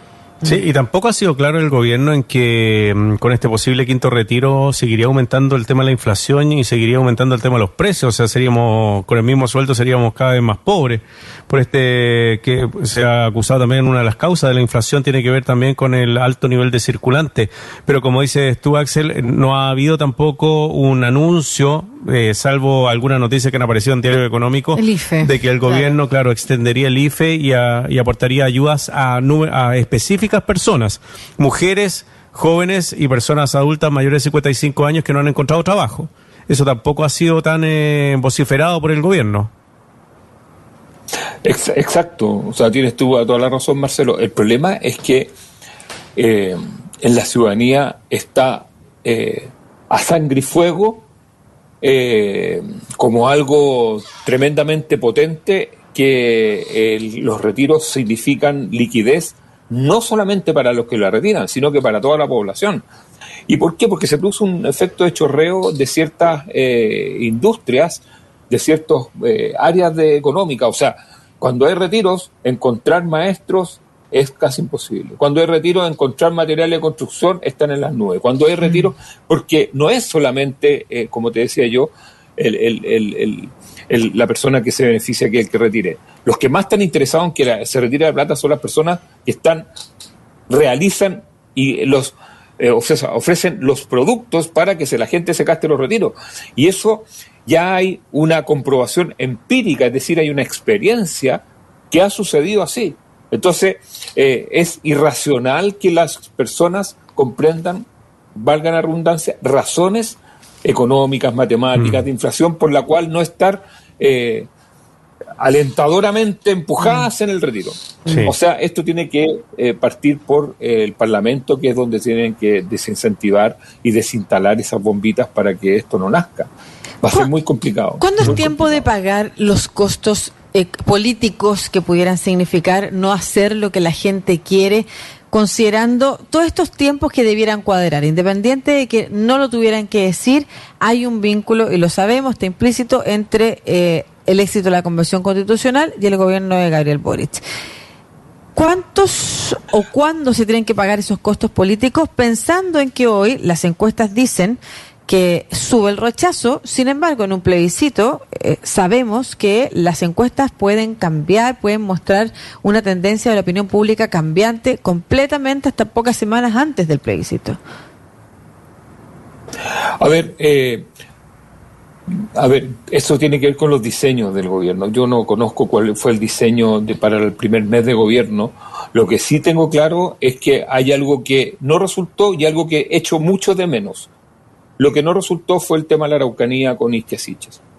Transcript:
Sí, y tampoco ha sido claro el gobierno en que mm, con este posible quinto retiro seguiría aumentando el tema de la inflación y seguiría aumentando el tema de los precios. O sea, seríamos, con el mismo sueldo seríamos cada vez más pobres. Por este que se ha acusado también una de las causas de la inflación tiene que ver también con el alto nivel de circulante. Pero como dices tú, Axel, no ha habido tampoco un anuncio eh, salvo alguna noticia que han aparecido en Diario Económico, de que el gobierno, claro, extendería el IFE y, aportaría ayudas a, a específicas personas, mujeres, jóvenes y personas adultas mayores de 55 años que no han encontrado trabajo. Eso tampoco ha sido tan eh, vociferado por el gobierno. Exacto, o sea, tienes tú toda la razón, Marcelo. El problema es que eh, en la ciudadanía está a sangre y fuego eh, como algo tremendamente potente que los retiros significan liquidez no solamente para los que la retiran, sino que para toda la población. ¿Y por qué? Porque se produce un efecto de chorreo de ciertas eh, industrias, de ciertas eh, áreas de económica. O sea, cuando hay retiros, encontrar maestros es casi imposible. Cuando hay retiro, encontrar material de construcción están en las nubes. Cuando hay retiro, porque no es solamente, eh, como te decía yo, la persona que se beneficia que el que retire. Los que más están interesados en que se retire la plata son las personas que están, realizan y los eh, ofrecen los productos para que se, la gente se gaste los retiros. Y eso ya hay una comprobación empírica, es decir, hay una experiencia que ha sucedido así. Entonces, eh, es irracional que las personas comprendan, valga la redundancia, razones económicas, matemáticas, mm. de inflación, por la cual no estar eh, alentadoramente empujadas en el retiro. O sea, esto tiene que eh, partir por el Parlamento, que es donde tienen que desincentivar y desinstalar esas bombitas para que esto no nazca. Va a ser muy complicado. ¿Cuándo es tiempo de pagar los costos eh, políticos que pudieran significar no hacer lo que la gente quiere? considerando todos estos tiempos que debieran cuadrar, independiente de que no lo tuvieran que decir, hay un vínculo, y lo sabemos, está implícito, entre eh, el éxito de la Convención Constitucional y el gobierno de Gabriel Boric. ¿Cuántos o cuándo se tienen que pagar esos costos políticos pensando en que hoy las encuestas dicen que sube el rechazo, sin embargo, en un plebiscito eh, sabemos que las encuestas pueden cambiar, pueden mostrar una tendencia de la opinión pública cambiante completamente hasta pocas semanas antes del plebiscito. A ver, eh, a ver, eso tiene que ver con los diseños del gobierno. Yo no conozco cuál fue el diseño de, para el primer mes de gobierno. Lo que sí tengo claro es que hay algo que no resultó y algo que he hecho mucho de menos. Lo que no resultó fue el tema de la Araucanía con Isquiasiches.